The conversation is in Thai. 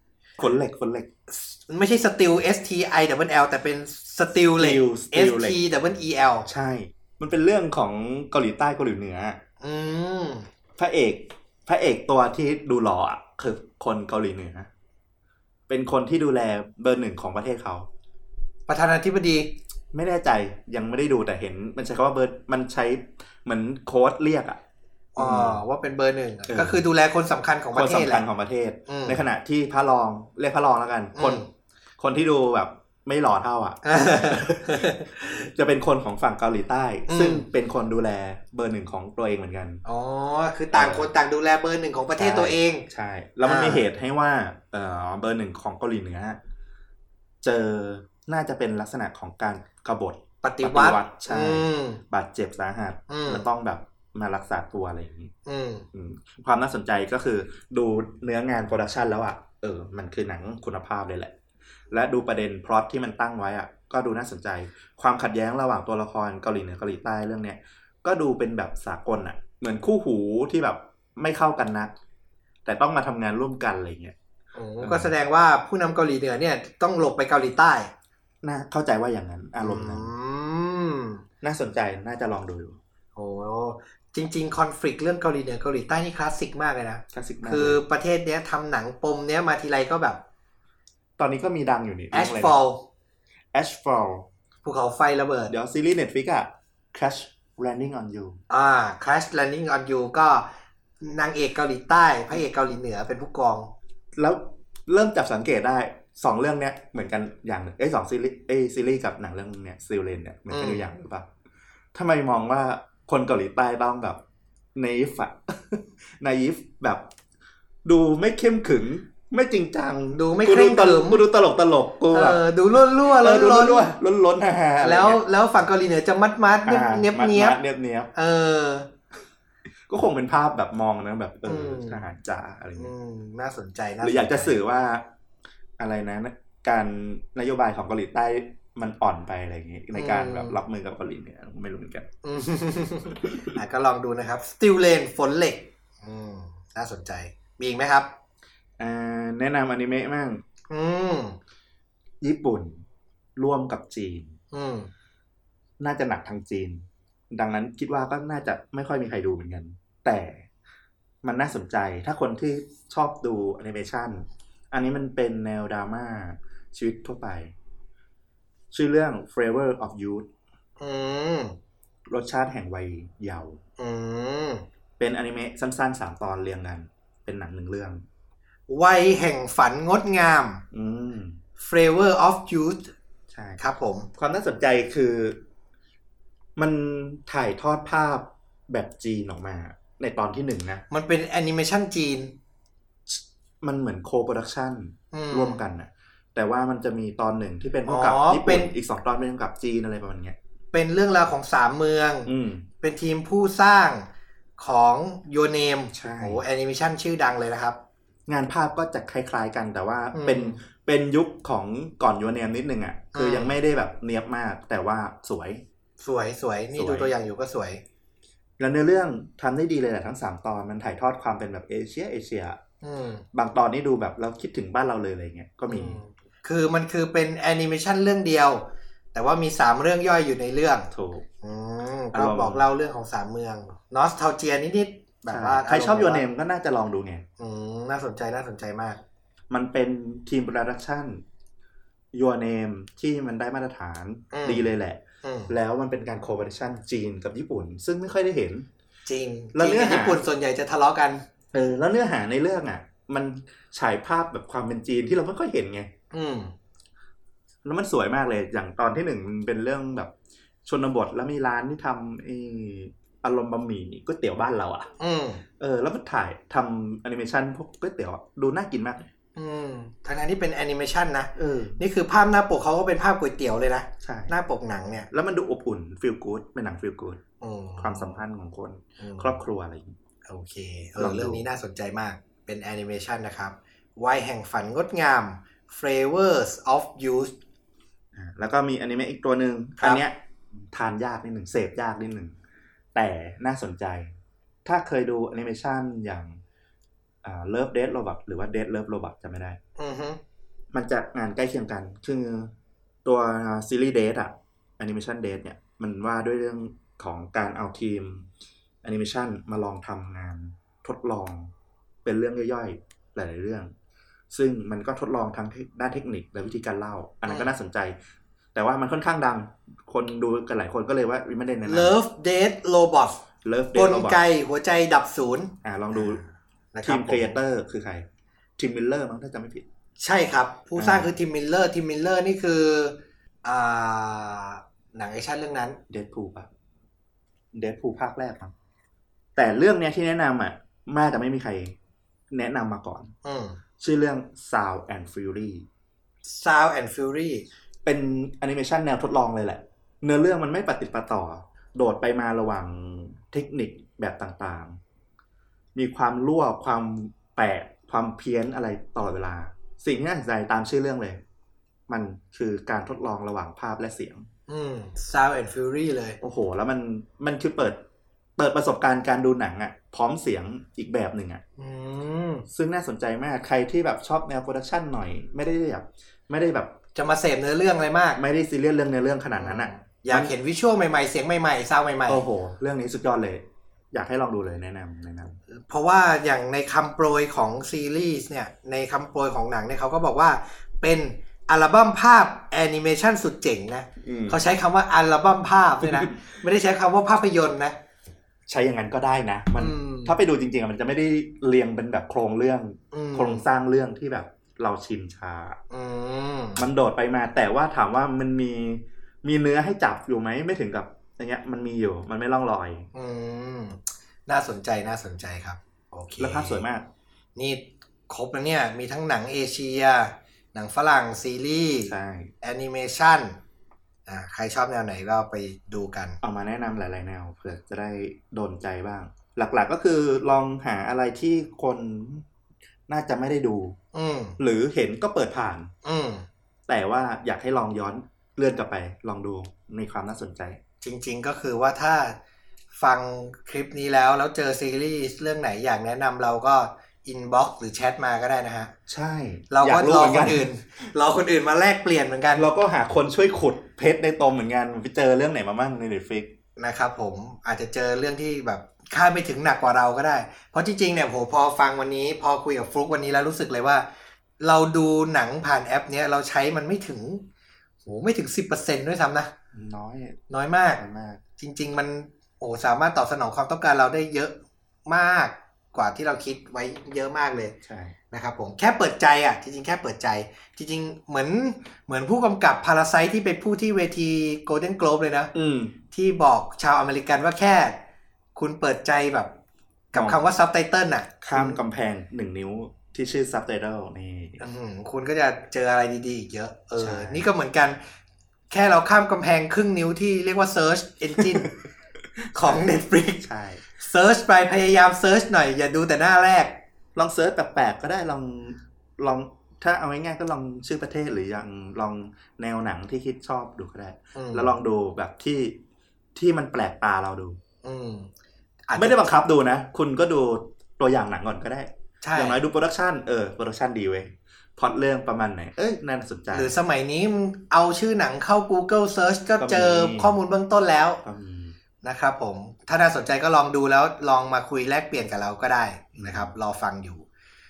ฝนเหล็กฝนเหล็ก ไม่ใช่ Steel S T I double L แต่เป็น Steel Lane Steel- S Steel T Lane double E L ใช่ มันเป็นเรื่องของเกาหลีใต้เกาหลีเหนือ อืม พระเอกพระเอกตัวที่ดูหล่ออะคือคนเกาหลีเหนือ เป็นคนที่ดูแลเบอร์หนึ่งของประเทศเขา ประธานาธิบดี ไม่แน่ใจยังไม่ได้ดูแต่เห็น มันใช้คำว่าเบอร์มันใช้เหมือนโค้ดเรียกอ่ะ อ๋อ ว่าเป็นเบอร์หนึ่ง เออ ก็คือดูแลคนสำคัญของ ค ป น ระเทศ สำ แห คัญ ละ ของประเทศ อืม ในขณะที่พระรองเรียกพระรองแล้วกัน คน อืม คนที่ดูแบบไม่หล่อเท่า อ่ะ จะเป็นคนของฝั่งเกาหลีใต้ อืม ซึ่งเป็นคนดูแลเบอร์หนึ่งของตัวเองเหมือนกัน อ๋อ คือต่างคนต่างดูแลเบอร์หนึ่งของประเทศตัวเอง ใช่ แล้วมัน อ่ามี มีเหตุให้ว่าเออเบอร์หนึ่งของเกาหลีเหนือเจอน่าจะเป็นลักษณะของการกบฏ ปฏิวัติ ปฏิวัติใช่ อืม บาดเจ็บสาหัส อืม แล้วต้องแบบมารักษาตัวอะไรอย่างนี้ อืม อืมความน่าสนใจก็คือดูเนื้องานโปรดักชันแล้วอะ่ะ เออ มันคือหนังคุณภาพเลยแหละ และดูประเด็นพล็อตที่มันตั้งไว้อะ่ะ ก็ดูน่าสนใจ ความขัดแย้งระหว่างตัวละครเกาหลีเหนือเกาหลีใต้เรื่องเนี้ย ก็ดูเป็นแบบสากลอะ่ะ เหมือนคู่หูที่แบบไม่เข้ากันนัก แต่ต้องมาทำงานร่วมกันอะไรเงี้ย โอ้ก็แสดงว่าผู้นำเกาหลีเหนือเนี่ยต้องหลบไปเกาหลีใต้ น่าเข้าใจว่าอย่างนั้น อารมณ์นั้น อืม น่าสนใจน่าจะลองดู โอ้จริง ๆ คอนฟ lict เรื่องเกาหลีเหนือเกาหลีใต้นี่คลาสสิกมากเลยนะ คลาสสิกมาก คือประเทศเนี้ยทำหนังปมเนี้ยมาทีไรก็แบบ ตอนนี้ก็มีดังอยู่นี่ Ashfall แอชฟอล ภูเขาไฟระเบิด เดี๋ยวซีรีส์เน็ตฟิกอะ Crash Landing on You อ่า Crash Landing on You ก็นางเอกเกาหลีใต้พระเอกเกาหลีเหนือเป็นผู้กอง แล้วเริ่มจับสังเกตได้สองเรื่องเนี้ยเหมือนกันอย่างหนึ่งเอ้ยสองซีรีส์เอ้ยซีรีส์กับหนังเรื่องเนี้ยซิลเลนเนี่ยเหมือนกันอ อื ยู่ ม อย่างหรือเปล่าทำไมมองว่าคนเกาหลีใต้ต้องแบบนายิฟอะ นายิฟแบบ ดูไม่เข้มขึง ไม่จริงจัง ดูไม่เคร่ง กูตขลรึ ก ม กูดูตลกตลกกูแบบ เออดูรั่วรั่ว เอ ล้ อนดู ล้น ล้วนล้นล้นฮ่าฮ่าอะไร แล้ว เงี้ย แล้วฝั่งเกาหลีเหนือจะมัดมัดเนียบ อ่า เนียบเนียบ มัดๆเนียบเนียบ เออ ก็คงเป็นภาพแบบมองนะแบบเอออ ม ทหารจ๋าอะไรเงี้ย อืมน่าสนใจน่ หรืออยากจะ อ สื่อว่าอะไรนะการนโยบายของเกาหลีใต้มันอ่อนไปอะไรอย่างงี้ในการแบบรับมือกับเกาหลีเหนี่ยไม่รู้เหมือนกัน ม อ่ะก็ลองดูนะครับ Steel Lane ฝนเหล็ก อืม น่าสนใจ มีอีกไหมครับ อ่าแนะนำอนิเมะมั่ง อืม ญี่ปุ่น ร่วมกับจีน อืม น่าจะหนักทางจีน ดังนั้นคิดว่าก็น่าจะไม่ค่อยมีใครดูเหมือนกัน แต่มันน่าสนใจ ถ้าคนที่ชอบดูแอนิเมชันอันนี้มันเป็นแนวดราม่าชีวิตทั่วไป ชื่อเรื่อง Flavor of Youth อืม รสชาติแห่งวัยเยาว์ อืม เป็นอนิเมะสั้นๆสามตอนเรียงกัน เป็นหนังหนึ่งเรื่อง วัยแห่งฝันงดงาม อืม Flavor of Youth ใช่ ครับผม ความน่าสนใจคือ มันถ่ายทอดภาพแบบจีนออกมา ในตอนที่หนึ่งนะ มันเป็นแอนิเมชันจีน มันเหมือนโคโปรดักชัน อืม ร่วมกันนะแต่ว่ามันจะมีตอนหนึ่งที่เป็นพวกำกับ อ๋อ ญี่ เป็ ปุ่น น อีกสองตอนเป็นพวกำกับจีนอะไรประมาณเนี้ย เป็นเรื่องราวของสามเมือง อืม เป็นทีมผู้สร้างของโยเนม ใช่ โอ้แอนิเมชันชื่อดังเลยนะครับ งานภาพก็จะคล้าย ๆ กันแต่ว่า อืม เป็นเป็นยุคของก่อนยูเนียมนิดนึงอะ่ะ คืออ ม ยังไม่ได้แบบเนียบมาก แต่ว่าสวย สวยสวยนี่ สวย ดูตัวอย่างอยู่ก็สวย แล้วเนื้อเรื่องทำได้ดีเลยแหละทั้งสามตอนมันถ่ายทอดความเป็นแบบเอเชียเอเชีย อืม บางตอนนี่ดูแบบเราคิดถึงบ้านเราเลยอะไรเงี้ยก็มี อืมคือมันคือเป็นแอนิเมชันเรื่องเดียว แต่ว่ามีสามเรื่องย่อยอยู่ในเรื่อง ถูก อืม อา ก็ รมณ์ บอกเล่าเรื่องของสามเมืองนอสเทาเจียนิดๆแบบว่า ใครชอบ า โย มณ์ เน แว่าม ก็น่าจะลองดูไง อืมน่าสนใจน่าสนใจมาก มันเป็นทีมโปรดักชั่นโยเนมที่มันได้มาตรฐาน อืม ดีเลยแหละ อืม แล้วมันเป็นการโคเ o อร์ชั่นจีนกับญี่ปุ่น ซึ่งไม่ค่อยได้เห็น จริง แล้ว จี เนื้อ กับ หา ญี่ปุ่นส่วนใหญ่จะทะเลาะกัน เออแล้วเนื้อหาในเรื่องอ่ะ มันฉายภาพแบบความเป็นจีนที่เราไม่ค่อยเห็นไง อืม แล้วมันสวยมากเลย อย่างตอนที่หนึ่งมันเป็นเรื่องแบบชนบทแล้วมีร้านที่ทำไอ้อารมณ์บะหมี่ก๋วยเตี๋ยวบ้านเราอะ่ะ อืม เออ แล้วมันถ่ายทำแอนิเมชันพวกก๋วยเตี๋ยวอะดูน่ากินมาก อืมทั้งนั้นที่เป็นแอนิเมชันนะ เออ นี่คือภาพหน้าปกเขาก็เป็นภาพก๋วยเตี๋ยวเลยนะ ใช่ หน้าปกหนังเนี่ย แล้วมันดูอบอุ่นฟิลกู o ดเป็นหนังฟิลกู o ด อื ความสัมพันธ์ของคน อืม ครอบครัวอะไรอย่างงี้ โอเคเอ ล อ องดู เรื่องนี้น่าสนใจมากเป็นแอนิเมชันนะครับวัยแห่งฝันงดงาม flavors of youth อ่าแล้วก็มีอนิเมะอีกตัวหนึ่ง ครับ อันเนี้ยทานยากนิดหนึ่งเสพยากนิดหนึ่งแต่น่าสนใจ ถ้าเคยดูแอนิเมชันอย่างเลิฟเดทโรบอทหรือว่าเดทเลิฟโรบอทจำไม่ได้ อือฮึ มันจะงานใกล้เคียงกัน คือตัวซีรีส์เดทอะแอนิเมชันเดทเนี่ย มันว่าด้วยเรื่องของการเอาทีมแอนิเมชันมาลองทำงานทดลองเป็นเรื่องย่อยๆ หลายๆเรื่อง ซึ่งมันก็ทดลองทั้งด้านเทคนิคและวิธีการเล่า อันนั้นก็น่าสนใจ แต่ว่ามันค่อนข้างดัง คนดูกันหลายคนก็เลยว่าไม่ได้แนะนำ love death robot เลิฟเด ก ท ลไกหัวใจดับศูนย์ อ่าลองดู นะค ที รับ มครีเอเตอร์คือใครทีมมิลเลอร์มั้งถ้าจำไม่ผิด ใช่ครับ ผู้ อ่า สร้างคือทีมมิลเลอร์ทีมมิลเลอร์นี่คืออ่าหนังแอคชั่นเรื่องนั้น เดดพูปะเดดพูภาคแรกมั้งแต่เรื่องเนี้ยที่แนะนำอ่ะน่าจะไม่มีใครแนะนำมาก่อน อืม ชื่อเรื่อง Sound and Fury sound and fury เป็นแอนิเมชันแนวทดลองเลยแหละ เนื้อเรื่องมันไม่ปฏิดปะต่อ โดดไปมาระหว่างเทคนิคแบบต่างๆ มีความรั่วความแปลกความเพี้ยนอะไรตลอดเวลา สิ่งที่น่าสนใจตามชื่อเรื่องเลย มันคือการทดลองระหว่างภาพและเสียง อืม sound and fury เลย โอ้โห แล้วมันมันคือเปิดเปิดประสบการณ์การดูหนังอะ่ะ พร้อมเสียงอีกแบบหนึ่งอะ่ะ อืม ซึ่งน่าสนใจมากใครที่แบบชอบแนวโปรดักชันหน่อย ไม่ได้แบบไม่ได้แบบ จะมาเสพเนื้อเรื่องอะไรมาก ไม่ได้ซีเรียสเรื่องเนื้อเรื่องขนาดนั้นอ่ะ อยากเห็นวิชวลใหม่ๆ เสียงใหม่ๆซาวด์ใหม่ โอ้โห เรื่องนี้สุดยอดเลย อยากให้ลองดูเลยแนะนำแนะนำ ๆ เพราะว่าอย่างในคำโปรยของซีรีส์เนี่ย ในคำโปรยของหนังเนี่ยเขาก็บอกว่าเป็นอัลบั้มภาพแอนิเมชันสุดเจ๋งนะ เขาใช้คำว่าอัลบั้มภาพ เลยนะ ไม่ได้ใช้คำว่าภาพยนตร์นะ ใช้อย่างนั้นก็ได้นะ มัน อืม ถ้าไปดูจริงๆอะมันจะไม่ได้เรียงเป็นแบบโครงเรื่อง อืม โครงสร้างเรื่องที่แบบเราชินชา อืม มันโดดไปมา แต่ว่าถามว่ามันมีมีเนื้อให้จับอยู่ไหมไม่ถึงกับอย่างเงี้ยมันมีอยู่มันไม่ล่องลอย อืมน่าสนใจน่าสนใจครับ โอเค แล้วภาพสวยมาก นี่ครบแล้วเนี่ย มีทั้งหนังเอเชีย หนังฝรั่งซีรีส์ ใช่ แอนิเมชันอ่าใครชอบแนวไหนก็ไปดูกัน เอามาแนะนำหลาย ๆ แนวเผื่อจะได้โดนใจบ้าง หลักๆก็คือลองหาอะไรที่คนน่าจะไม่ได้ดู อืม หรือเห็นก็เปิดผ่าน อืม แต่ว่าอยากให้ลองย้อนเลื่อนกลับไป ลองดูมีความน่าสนใจ จริง ๆ ก็คือว่าถ้าฟังคลิปนี้แล้ว แล้วเจอซีรีส์เรื่องไหนอยากแนะนำเราก็อินบ็อกซ์หรือแชทมาก็ได้นะฮะ ใช่ เรา อย ก็รอ เหมื ค กัน อื่น รอคนอื่นมาแลกเปลี่ยนเหมือนกัน เราก็หาคนช่วยขุดเพชรในตมเหมือนกันไปเจอเรื่องไหนมาบ้างในเน็ตฟิก นะครับผมอาจจะเจอเรื่องที่แบบคาดไม่ถึงหนักกว่าเราก็ได้ เพราะจริงๆเนี่ยโหพอฟังวันนี้ พอคุยกับฟลุกวันนี้แล้วรู้สึกเลยว่า เราดูหนังผ่านแอป เนี้ยเราใช้มันไม่ถึงโหไม่ถึงสิบเปอร์เซ็นด้วยซ้ำนะ น้อย น้อยมาก น้อยมาก จริง ๆ มันโอ้สามารถตอบสนองความต้องการเราได้เยอะมากกว่าที่เราคิดไว้เยอะมากเลย ใช่ นะครับผมแค่เปิดใจอ่ะจริงๆแค่เปิดใจ จริงๆเหมือนเหมือนผู้กำกับพาราไซที่ไปพูดที่เวทีโกลเด้นโกลบเลยนะ อืม ที่บอกชาวอเมริกันว่าแค่ คุณเปิดใจแบบ กับ อ๋อ คำว่าซับไตเติลอ่ะ ข้ามกำแพงหนึ่งนิ้วที่ชื่อซับไตเติลนี่ อื้อหือคุณก็จะเจออะไรดีๆอีกเยอะเออ ใช่ นี่ก็เหมือนกัน แค่เราข้ามกำแพงครึ่งนิ้วที่เรียกว่า Search Engine ของ Netflix ใช่ Search ไปพยายาม Search หน่อยอย่าดูแต่หน้าแรก ลองเซิร์ชแปลกๆก็ได้ลองลองถ้าเอาง่ายๆก็ลองชื่อประเทศหรือยังลองแนวหนังที่คิดชอบดูก็ได้ อืม แล้วลองดูแบบที่ที่มันแปลกตาเราดู อืมอาจจะ ไม่ได้บังคับดูนะ คุณก็ดูตัวอย่างหนังก่อนก็ได้ ใช่ อย่างน้อยดูโปรดักชันเออ โปรดักชันดีเว้ยพล็อดเรื่องประมาณไหน เอ้ยน่าสนใจ หรือสมัยนี้มึงเอาชื่อหนังเข้า Google Search ก็ ก็มี เจอข้อมูลเบื้องต้นแล้ว ก็มี นะครับผม ถ้าน่าสนใจก็ลองดูแล้วลองมาคุยแลกเปลี่ยนกับเราก็ได้นะครับ รอฟังอยู่